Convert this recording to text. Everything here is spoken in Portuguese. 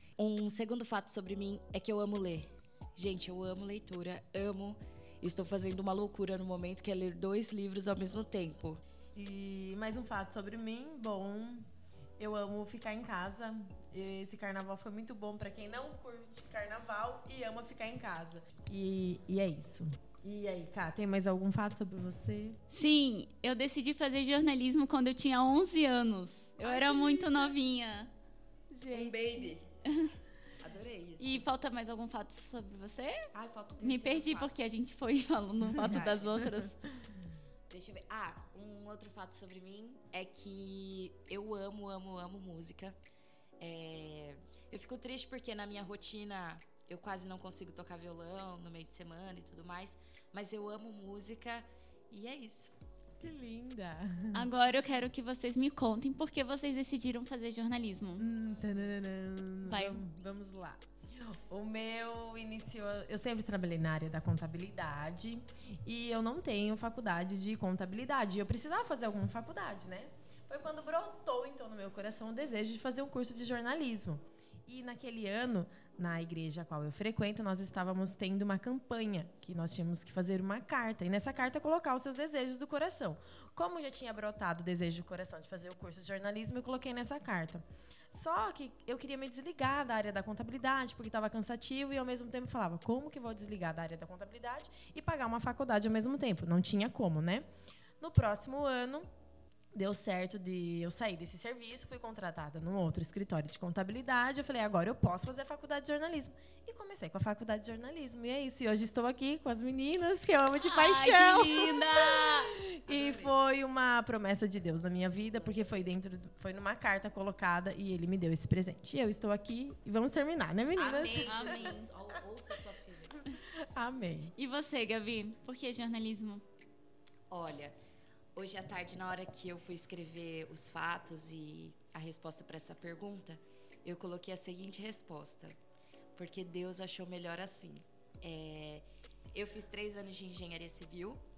Um segundo fato sobre mim é que eu amo ler. Gente, eu amo leitura, amo. Estou fazendo uma loucura no momento que é ler dois livros ao mesmo tempo. E mais um fato sobre mim, bom. Eu amo ficar em casa. Esse carnaval foi muito bom pra quem não curte carnaval e ama ficar em casa. E, e é isso. E aí, Cá, tem mais algum fato sobre você? Sim, eu decidi fazer jornalismo quando eu tinha 11 anos. Eu era muito novinha. Gente. baby. Adorei isso. E falta mais algum fato sobre você? Ai, falta o Me terceiro perdi fato. porque a gente foi falando um fato Verdade. das outras. Deixa eu ver. Ah, um outro fato sobre mim é que eu amo, amo, amo música. É, Eu fico triste porque na minha rotina eu quase não consigo tocar violão no meio de semana e tudo mais. Mas eu amo música e é isso. Que linda. Agora eu quero que vocês me contem por que vocês decidiram fazer jornalismo. Hum, tananana. Vai. Vam- Vamos, lá. O meu iniciou. Eu sempre trabalhei na área da contabilidade e eu não tenho faculdade de contabilidade. Eu precisava fazer alguma faculdade, né? Foi quando brotou, então, no meu coração o desejo de fazer um curso de jornalismo. E naquele ano, na igreja a qual eu frequento, nós estávamos tendo uma campanha que nós tínhamos que fazer uma carta e nessa carta colocar os seus desejos do coração. Como já tinha brotado o desejo do coração de fazer o curso de jornalismo, eu coloquei nessa carta. Só que eu queria me desligar da área da contabilidade, porque estava cansativo, e ao mesmo tempo eu falava, como que vou desligar da área da contabilidade e pagar uma faculdade ao mesmo tempo? Não tinha como, né? No próximo ano, deu certo de eu sair desse serviço, fui contratada num outro escritório de contabilidade, eu falei, agora eu posso fazer a faculdade de jornalismo. E comecei com a faculdade de jornalismo, e é isso. E hoje estou aqui com as meninas, que eu amo de paixão. Ai, que linda! E foi uma promessa de Deus na minha vida, porque foi dentro, foi numa carta colocada e ele me deu esse presente. E eu estou aqui e vamos terminar, né, meninas? Amém. Ouça tua filha. Amém. E você, Gabi? Por que jornalismo? Olha, hoje à tarde, na hora que eu fui escrever os fatos e a resposta para essa pergunta, eu coloquei a seguinte resposta: porque Deus achou melhor assim. É, eu fiz três anos de engenharia civil